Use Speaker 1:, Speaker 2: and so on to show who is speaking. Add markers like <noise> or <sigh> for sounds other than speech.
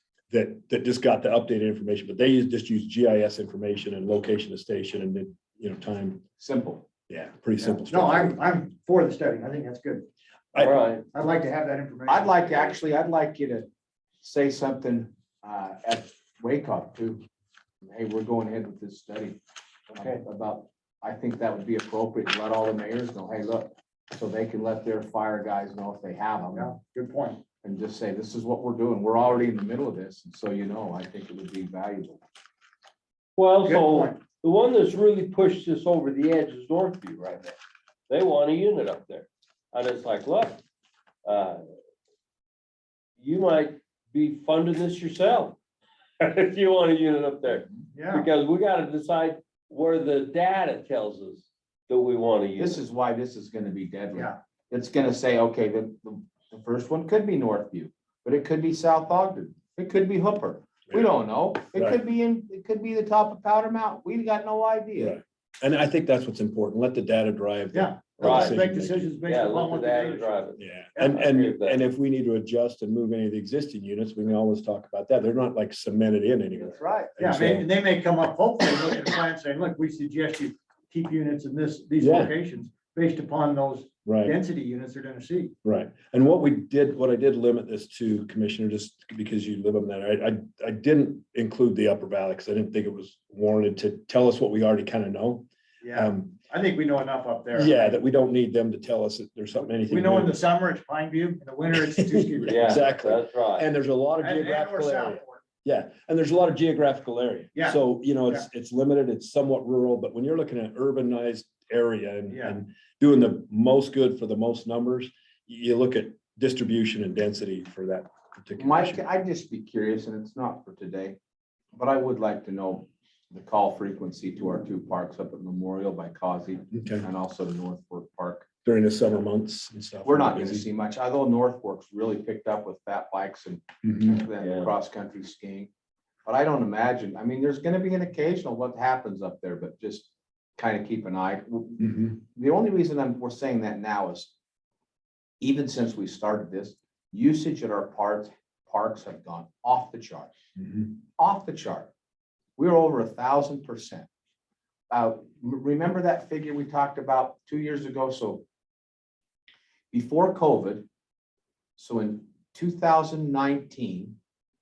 Speaker 1: That, that just got the updated information, but they used- just used GIS information and location of station and then, you know, time.
Speaker 2: Simple.
Speaker 1: Yeah, pretty simple.
Speaker 3: No, I'm,
Speaker 1: structure.
Speaker 3: I'm for the study. I think that's good.
Speaker 1: I-
Speaker 4: All right.
Speaker 3: I'd like to have that information.
Speaker 2: I'd like, actually, I'd like you to say something uh, at Wake Up too. Hey, we're going ahead with this study. um,
Speaker 4: Okay.
Speaker 2: About, I think that would be appropriate. to Let all the mayors know, hey, look, so they can let their fire guys know if they have
Speaker 3: Yeah,
Speaker 2: them.
Speaker 3: good point.
Speaker 2: And just say, this is what we're doing. We're already in the middle of this. And so you know, I think it would be valuable.
Speaker 4: Well,
Speaker 3: Good
Speaker 4: so
Speaker 3: point.
Speaker 4: the one that's really pushed this over the edge is Northview right now. They want a unit up there. And it's like, look, uh, you might be funding this yourself <laughs> if you want a unit up there.
Speaker 3: Yeah,
Speaker 4: Because we gotta decide where the data tells us that we want to
Speaker 2: This
Speaker 4: use.
Speaker 2: is why this is gonna be deadly.
Speaker 3: yeah,
Speaker 2: It's gonna say, okay, the, the, the first one could be Northview, but it could be South Ogden, it could be Hooper. We don't know. It could be in, it could be the top of Powder Mountain. We've got no idea.
Speaker 1: Right. And I think that's what's important. Let the data drive. the-
Speaker 3: yeah.
Speaker 1: the
Speaker 4: Right.
Speaker 3: Let's Make
Speaker 1: decision-making.
Speaker 3: decisions based
Speaker 4: Yeah,
Speaker 3: upon
Speaker 4: look
Speaker 3: what
Speaker 4: at
Speaker 3: the
Speaker 4: that and
Speaker 3: data.
Speaker 4: drive it.
Speaker 1: Yeah,
Speaker 3: Yeah,
Speaker 1: and,
Speaker 4: I
Speaker 1: and,
Speaker 4: agree with that.
Speaker 1: and if we need to adjust and move any of the existing units, we can always talk about that. They're not like cemented in anywhere.
Speaker 2: right.
Speaker 3: Yeah,
Speaker 1: And
Speaker 3: they-
Speaker 1: so-
Speaker 3: and they may come up, hopefully, look at a plan saying, look, we suggest you keep units in this, these
Speaker 1: Yeah.
Speaker 3: locations based upon those
Speaker 1: Right,
Speaker 3: density units they're gonna see.
Speaker 1: right. And what we did, what I did limit this to, Commissioner, just because you live on that, I, I, I didn't include the Upper Valley because I didn't think it was warranted to tell us what we already kind of know.
Speaker 3: Yeah,
Speaker 1: Um,
Speaker 3: I think we know enough up there.
Speaker 1: yeah, that we don't need them to tell us that there's something, anything.
Speaker 3: We know in
Speaker 1: new.
Speaker 3: the summer it's Pine View, in the winter it's Tuskegee. Ridge.
Speaker 4: Yeah,
Speaker 1: Exactly.
Speaker 4: That's right.
Speaker 1: And there's a lot of
Speaker 3: And- and or
Speaker 1: geographical area.
Speaker 3: Southport.
Speaker 1: Yeah, and there's a lot of geographical area.
Speaker 3: Yeah.
Speaker 1: So, you know, it's, it's limited, it's somewhat rural, but when you're looking at urbanized area and,
Speaker 3: Yeah.
Speaker 1: and doing the most good for the most numbers, you, you look at distribution and density for that particular.
Speaker 2: Mike,
Speaker 1: issue.
Speaker 2: I'd just be curious, and it's not for today, but I would like to know the call frequency to our two parks up at Memorial by Causey
Speaker 1: Okay,
Speaker 2: and also to North Fork Park.
Speaker 1: during the summer months and stuff.
Speaker 2: We're not gonna see much, although North Fork's really picked up with fat bikes and
Speaker 1: Mhm.
Speaker 2: than
Speaker 4: Yeah.
Speaker 2: cross-country skiing. But I don't imagine, I mean, there's gonna be an occasional what happens up there, but just kind of keep an eye.
Speaker 1: Mhm.
Speaker 2: The only reason I'm, we're saying that now is even since we started this, usage at our parks, parks have gone off the chart,
Speaker 1: Mhm.
Speaker 2: off the chart. We're over a thousand percent. Uh, m- remember that figure we talked about two years ago? So before COVID, so in two thousand nineteen,